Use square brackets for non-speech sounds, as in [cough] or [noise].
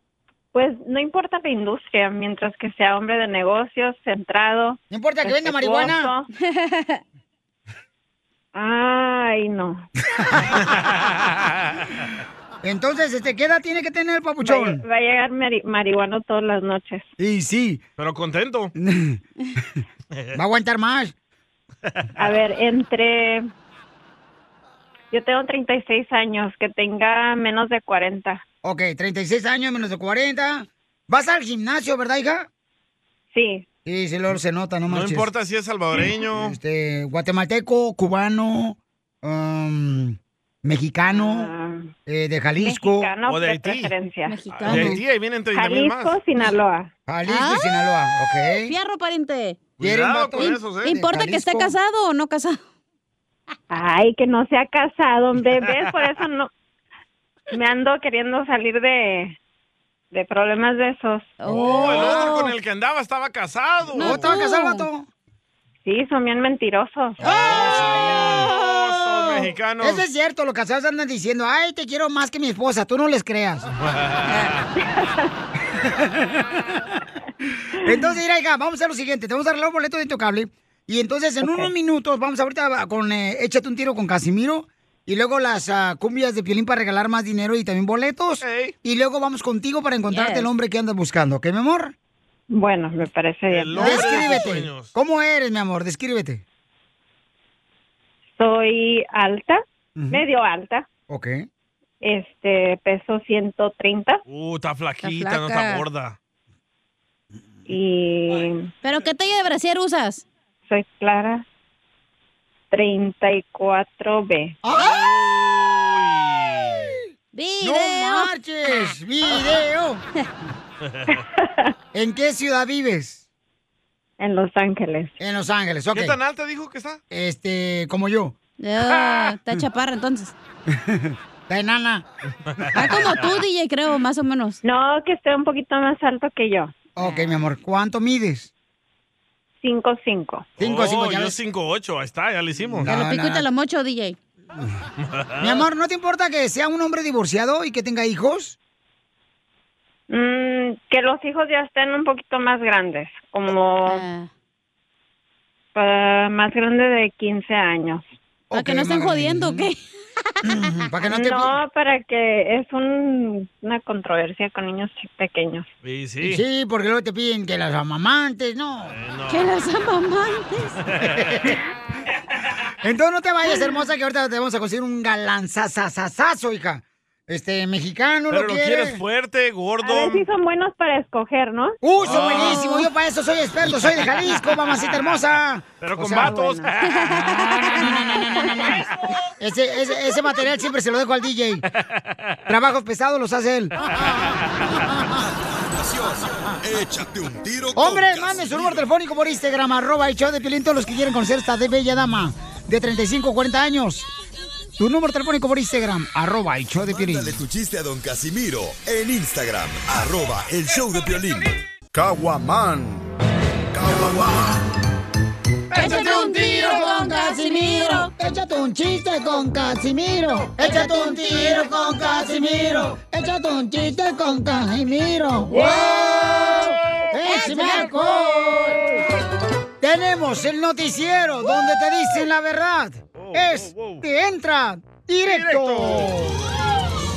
Pues no importa la industria, mientras que sea hombre de negocios, centrado. No importa que venda marihuana. Ay, no. [laughs] oh. [laughs] Entonces, este, ¿qué edad tiene que tener el papuchón? Va a llegar mari- marihuano todas las noches. Y sí. Pero [laughs] contento. Va a aguantar más. A ver, entre... Yo tengo 36 años, que tenga menos de 40. Ok, 36 años, menos de 40. ¿Vas al gimnasio, verdad, hija? Sí. Sí, sí, luego se nota, no No marches. importa si es salvadoreño. Este, guatemalteco, cubano, um, mexicano, eh, de Jalisco. Ah. Mexicano O de de Haití. preferencia. Mexicano. De Haití, ahí vienen 30,000 más. Jalisco, Sinaloa. Ah. Jalisco y Sinaloa, ok. Fierro, pariente. Quiere un Cuidado vato- con ¿Im- esos, ¿eh? ¿Importa De que esté Jalisco. casado o no casado? Ay, que no se ha casado, hombre. ¿Ves? Por eso no. Me ando queriendo salir de, de problemas de esos. Oh, el otro con el que andaba estaba casado. Oh. No, estaba casado el vato. Sí, son bien mentirosos. Ah. Son mexicanos. Eso es cierto, los casados andan diciendo, ay, te quiero más que mi esposa, tú no les creas. Entonces, mira, hija, vamos a hacer lo siguiente. Te vamos a arreglar un boleto de Intocable. Y entonces, en unos minutos, vamos ahorita a- con eh, Échate un tiro con Casimiro. Y luego las ah, cumbias de Piolín para regalar más dinero y también boletos. Y luego vamos contigo para encontrarte Yes. el hombre que andas buscando. ¿Ok, mi amor? Bueno, me parece bien. Descríbete. ¿Cómo eres, mi amor? Descríbete. Soy alta, medio alta. Ok. Este, peso 130 Uh, está flaquita, Está no flaca. está gorda. y ¿Pero qué talla de brasier usas? soy clara 34B. ¡Video! ¡No [laughs] marches! ¡Video! ¿En qué ciudad vives? En Los Ángeles. En Los Ángeles, ok. ¿Qué tan alta dijo que está? Este, como yo. [laughs] Ah, está chaparra entonces. Está enana. Ah, como [laughs] tú, DJ, creo, más o menos. No, que esté un poquito más alto que yo. Ok, mi amor, ¿cuánto mides? 5'5". cinco. oh, yo 5'8, ahí está, ya lo hicimos. Te lo No, pico y no. te Te lo mocho, DJ. [laughs] Ah. Mi amor, ¿no te importa que sea un hombre divorciado y que tenga hijos? Mm, que los hijos ya estén un poquito más grandes, como Ah. pa- más grande de 15 años. Para que no estén jodiendo, ¿o qué? Mm, ¿Para no, para que es un- una controversia con niños chi- pequeños. Sí, sí. Sí. porque luego te piden que las amamantes, no. no. Que las amamantes. [laughs] Entonces no te vayas, hermosa, que ahorita te vamos a conseguir un galanzazazazazo, hija. Este, mexicano, Pero lo, lo quiere. quieres fuerte, gordo. son buenos para escoger, ¿no? ¡Uh, son Ah. buenísimos! Yo para eso soy experto, soy de Jalisco, mamacita hermosa. Pero O con sea, vatos. [laughs] [laughs] Ese, ese, ese material siempre se lo dejo al DJ. Trabajos pesados los hace él. Échate un tiro Hombre, manden su número telefónico por Instagram, arroba el show de Piolín, todos los que quieren conocer esta de bella dama de 35 o 40 años. Tu número telefónico por Instagram, arroba el show de Piolín. Dale tu chiste a don Casimiro en Instagram, arroba el show de violín. Caguaman. Échate un tiro con Casimiro. Échate un chiste con Casimiro. Échate un tiro con Casimiro. Échate un chiste con Casimiro. ¡Wow! ¡Échame alcohol! Tenemos el noticiero donde te dicen la verdad. Es que entra directo.